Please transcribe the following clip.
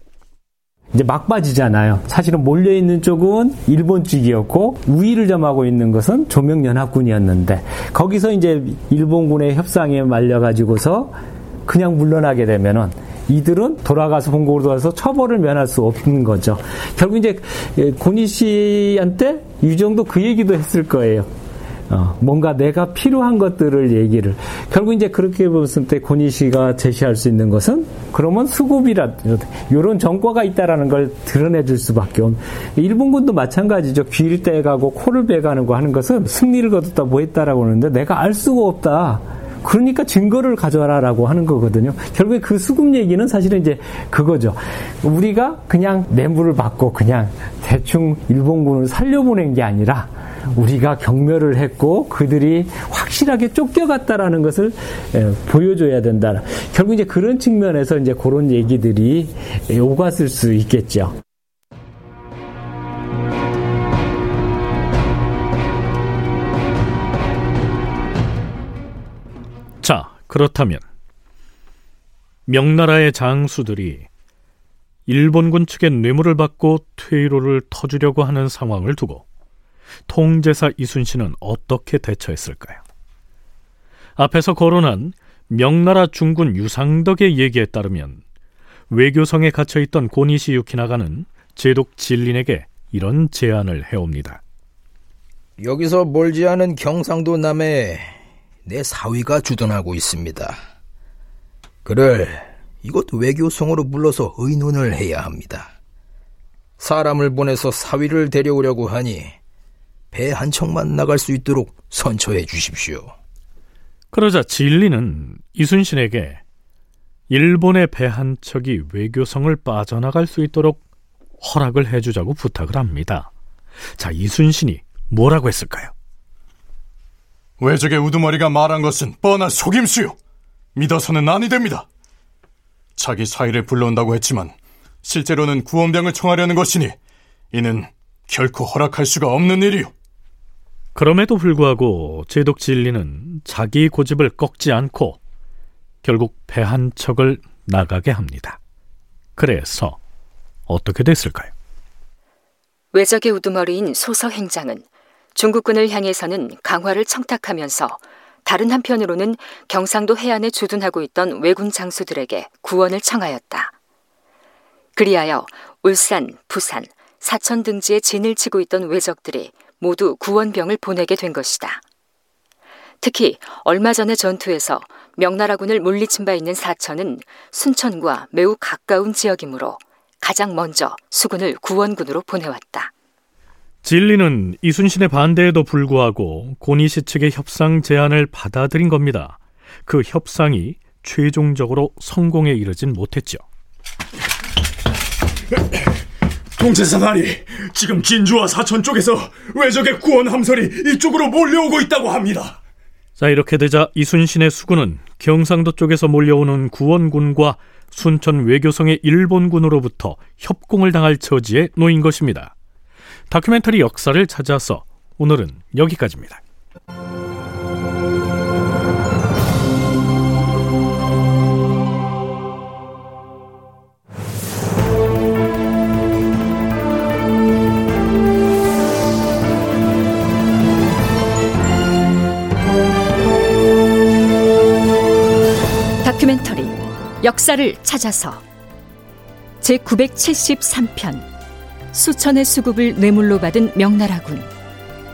이제 막바지잖아요. 사실은 몰려 있는 쪽은 일본 쪽이었고 우위를 점하고 있는 것은 조명연합군이었는데 거기서 이제 일본군의 협상에 말려 가지고서 그냥 물러나게 되면은 이들은 돌아가서 본국으로 돌아가서 처벌을 면할 수 없는 거죠. 결국 이제 고니 씨한테 유정도 그 얘기도 했을 거예요. 어, 뭔가 내가 필요한 것들을 얘기를. 결국 이제 그렇게 봤을 때 고니 씨가 제시할 수 있는 것은 그러면 수급이라 이런 정과가 있다라는 걸 드러내 줄 수밖에 없는 일본군도 마찬가지죠. 귀를 떼가고 코를 베가는 거 하는 것은 승리를 거뒀다 뭐 했다라고 하는데 내가 알 수가 없다 그러니까 증거를 가져와라라고 하는 거거든요. 결국에 그 수급 얘기는 사실은 이제 그거죠. 우리가 그냥 뇌물을 받고 그냥 대충 일본군을 살려보낸 게 아니라 우리가 경멸을 했고 그들이 확실하게 쫓겨갔다라는 것을 보여줘야 된다. 결국 이제 그런 측면에서 이제 그런 얘기들이 오갔을 수 있겠죠. 그렇다면 명나라의 장수들이 일본군 측의 뇌물을 받고 퇴로를 터주려고 하는 상황을 두고 통제사 이순신은 어떻게 대처했을까요? 앞에서 거론한 명나라 중군 유상덕의 얘기에 따르면 외교성에 갇혀 있던 고니시 유키나가는 제독 진린에게 이런 제안을 해옵니다. 여기서 멀지 않은 경상도 남에 내 사위가 주둔하고 있습니다. 그를 이곳 외교성으로 불러서 의논을 해야 합니다. 사람을 보내서 사위를 데려오려고 하니 배 한 척만 나갈 수 있도록 선처해 주십시오. 그러자 진리는 이순신에게 일본의 배 한 척이 외교성을 빠져나갈 수 있도록 허락을 해주자고 부탁을 합니다. 자, 이순신이 뭐라고 했을까요? 외적의 우두머리가 말한 것은 뻔한 속임수요. 믿어서는 아니 됩니다. 자기 사이를 불러온다고 했지만 실제로는 구원병을 청하려는 것이니 이는 결코 허락할 수가 없는 일이요. 그럼에도 불구하고 제독 진리는 자기 고집을 꺾지 않고 결국 배한 척을 나가게 합니다. 그래서 어떻게 됐을까요? 외적의 우두머리인 소서 행장은 중국군을 향해서는 강화를 청탁하면서 다른 한편으로는 경상도 해안에 주둔하고 있던 왜군 장수들에게 구원을 청하였다. 그리하여 울산, 부산, 사천 등지에 진을 치고 있던 왜적들이 모두 구원병을 보내게 된 것이다. 특히 얼마 전의 전투에서 명나라군을 물리친 바 있는 사천은 순천과 매우 가까운 지역이므로 가장 먼저 수군을 구원군으로 보내왔다. 진리는 이순신의 반대에도 불구하고 고니시 측의 협상 제안을 받아들인 겁니다. 그 협상이 최종적으로 성공에 이르진 못했죠. 동체사나리, 지금 진주와 사천 쪽에서 외적의 구원 함선이 이쪽으로 몰려오고 있다고 합니다. 자, 이렇게 되자 이순신의 수군은 경상도 쪽에서 몰려오는 구원군과 순천 외교성의 일본군으로부터 협공을 당할 처지에 놓인 것입니다. 다큐멘터리 역사를 찾아서 오늘은 여기까지입니다. 다큐멘터리 역사를 찾아서 제 973편 수천의 수급을 뇌물로 받은 명나라군.